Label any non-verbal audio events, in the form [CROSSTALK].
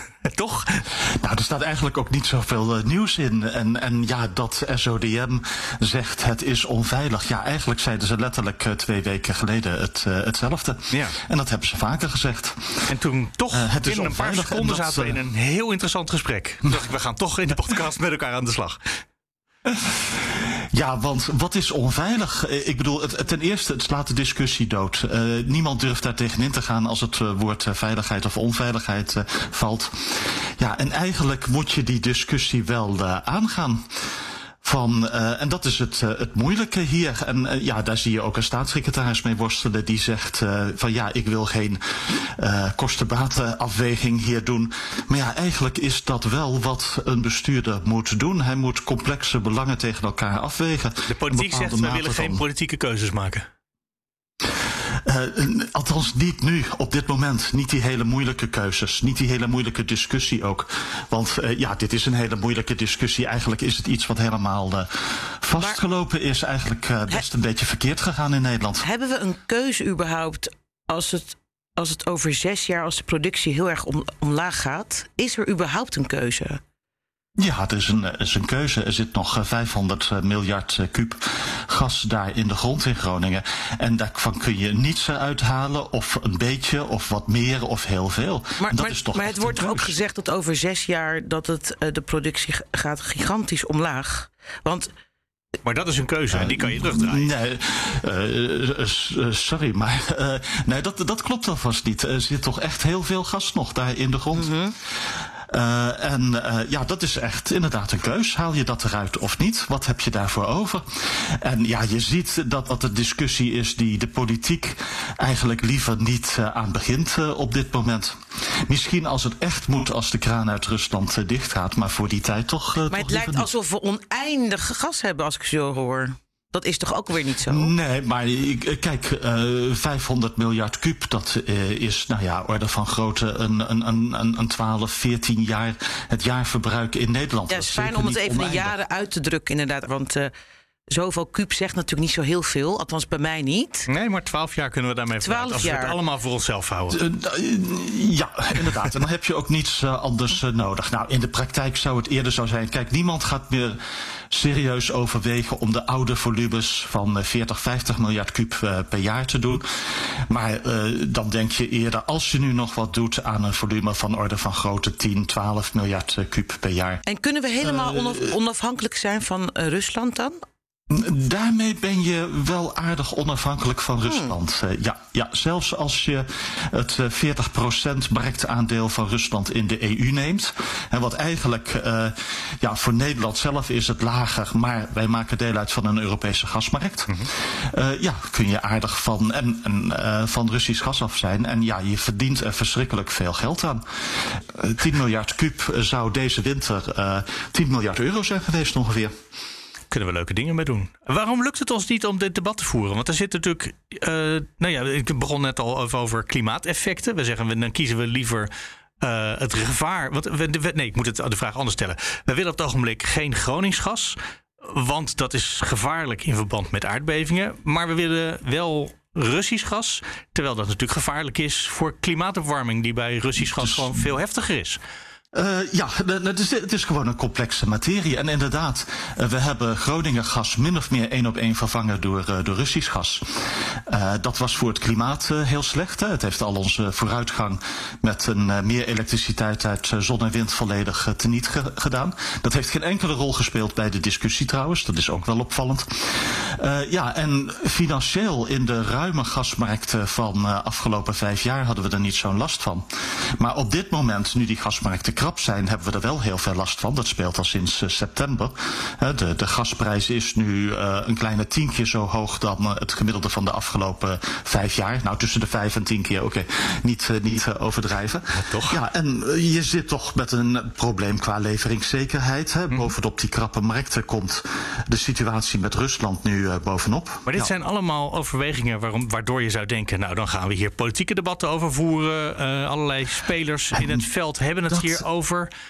[LAUGHS] Toch? Nou, er staat eigenlijk ook niet zoveel eh, nieuws in. En, en ja, dat SODM zegt het is onveilig. Ja, eigenlijk zeiden ze letterlijk eh, twee weken geleden het, eh, hetzelfde. Ja. En dat hebben ze vaker gezegd. En toen toch, Eh, het is in een paar seconden dat, zaten we in een heel interessant gesprek. Toen dacht ik, we gaan toch in de podcast met elkaar aan de slag. [LAUGHS] Ja, want wat is onveilig? Eh, Ik bedoel, ten eerste, het slaat de discussie dood. Eh, niemand durft daar tegenin te gaan als het eh, woord veiligheid of onveiligheid valt. Ja, en eigenlijk moet je die discussie wel aangaan. Van, eh, en dat is het, eh, het moeilijke hier. En eh, ja, daar zie je ook een staatssecretaris mee worstelen. Die zegt van ja, ik wil geen kostenbatenafweging hier doen. Maar ja, eigenlijk is dat wel wat een bestuurder moet doen. Hij moet complexe belangen tegen elkaar afwegen. De politiek zegt, we willen geen politieke keuzes maken. Eh, althans, niet nu, op dit moment. Niet die hele moeilijke keuzes. Niet die hele moeilijke discussie ook. Want eh, ja, dit is een hele moeilijke discussie. Eigenlijk is het iets wat helemaal eh, vastgelopen is. Eigenlijk best een beetje verkeerd gegaan in Nederland. Hebben we een keuze überhaupt als het, als het over zes jaar, als de productie heel erg om, omlaag gaat? Is er überhaupt een keuze? Ja, is een, er is een keuze. Er zit nog eh, 500 eh, miljard eh, kuub gas daar in de grond in Groningen. En daarvan kun je niets uithalen, of een beetje, of wat meer, of heel veel. Maar, dat maar, is toch maar het wordt toch ook gezegd dat over zes jaar dat het, eh, de productie gaat gigantisch omlaag. Want Maar dat is een keuze en die kan je terugdraaien. Nee, eh, eh, eh, sorry, maar eh, nee, dat, dat klopt alvast niet. Er zit toch echt heel veel gas nog daar in de grond. Eh, en eh, ja, dat is echt inderdaad een keus. Haal je dat eruit of niet? Wat heb je daarvoor over? En ja, je ziet dat dat een discussie is die de politiek eigenlijk liever niet eh, aan begint op dit moment. Misschien als het echt moet, als de kraan uit Rusland eh, dichtgaat, maar voor die tijd toch. maar het lijkt alsof we oneindig gas hebben, als ik zo hoor. Dat is toch ook weer niet zo? Nee, maar eh, kijk, eh 500 miljard kuub, dat eh, is, nou ja, orde van grootte een, een, een, een, een 12, 14 jaar het jaarverbruik in Nederland. Ja, het is fijn om het even in oneindig. jaren uit te drukken, inderdaad. Want eh, zoveel kuub zegt natuurlijk niet zo heel veel. Althans, bij mij niet. Nee, maar twaalf jaar kunnen we daarmee 12 vooruit. Als we het jaar. allemaal voor onszelf houden. Eh, eh, Ja, inderdaad. En dan heb je ook niets eh, anders nodig. Nou, in de praktijk zou het eerder zo zijn. Kijk, niemand gaat meer serieus overwegen om de oude volumes van eh, 40, 50 miljard kuub per jaar te doen. Maar dan denk je eerder, als je nu nog wat doet aan een volume van orde van grootte 10, 12 miljard kuub per jaar. En kunnen we helemaal onaf- onafhankelijk zijn van Rusland dan? Daarmee ben je wel aardig onafhankelijk van Rusland. Uh, ja, ja, zelfs als je het uh, 40% marktaandeel van Rusland in de EU neemt. En wat eigenlijk, uh, ja, voor Nederland zelf is het lager, maar wij maken deel uit van een Europese gasmarkt. -hmm. ja, kun je aardig van, en, en van Russisch gas af zijn. En ja, je verdient er verschrikkelijk veel geld aan. 10 miljard kuub zou deze winter 10 miljard euro zijn geweest ongeveer kunnen we leuke dingen mee doen. Waarom lukt het ons niet om dit debat te voeren? Want er zit natuurlijk. Uh, nou ja, ik begon net al over klimaateffecten. We zeggen, dan kiezen we liever. Uh, het gevaar. Want we, we, nee, ik moet het, de vraag anders stellen. We willen op het ogenblik geen Groningsgas. Want dat is gevaarlijk in verband met aardbevingen. Maar we willen wel Russisch gas. Terwijl dat natuurlijk gevaarlijk is voor klimaatopwarming, die bij Russisch gas gewoon veel heftiger is. Uh, ja, het is, het is gewoon een complexe materie. En inderdaad, uh, we hebben Groningen gas min of meer één op één vervangen door, uh, door Russisch gas. dat was voor het klimaat heel slecht. Hè? Het heeft al onze vooruitgang met een meer elektriciteit uit zon en wind volledig teniet ge gedaan. Dat heeft geen enkele rol gespeeld bij de discussie trouwens. Dat is ook wel opvallend. ja, en financieel in de ruime gasmarkten van afgelopen vijf jaar hadden we er niet zo'n last van. Maar op dit moment, nu die gasmarkten krap zijn, hebben we er wel heel veel last van. Dat speelt al sinds uh, september. De, de gasprijs is nu uh, een kleine tien keer zo hoog dan het gemiddelde van de afgelopen vijf jaar. Nou, tussen de vijf en tien keer, oké, okay. niet, niet overdrijven. Ja, toch? Ja, en je zit toch met een probleem qua leveringszekerheid. Hè. Mm. Bovenop die krappe markten komt de situatie met Rusland nu bovenop. Maar dit ja. zijn allemaal overwegingen waarom, waardoor je zou denken, nou dan gaan we hier politieke debatten over voeren. allerlei spelers en in het veld hebben het hier over.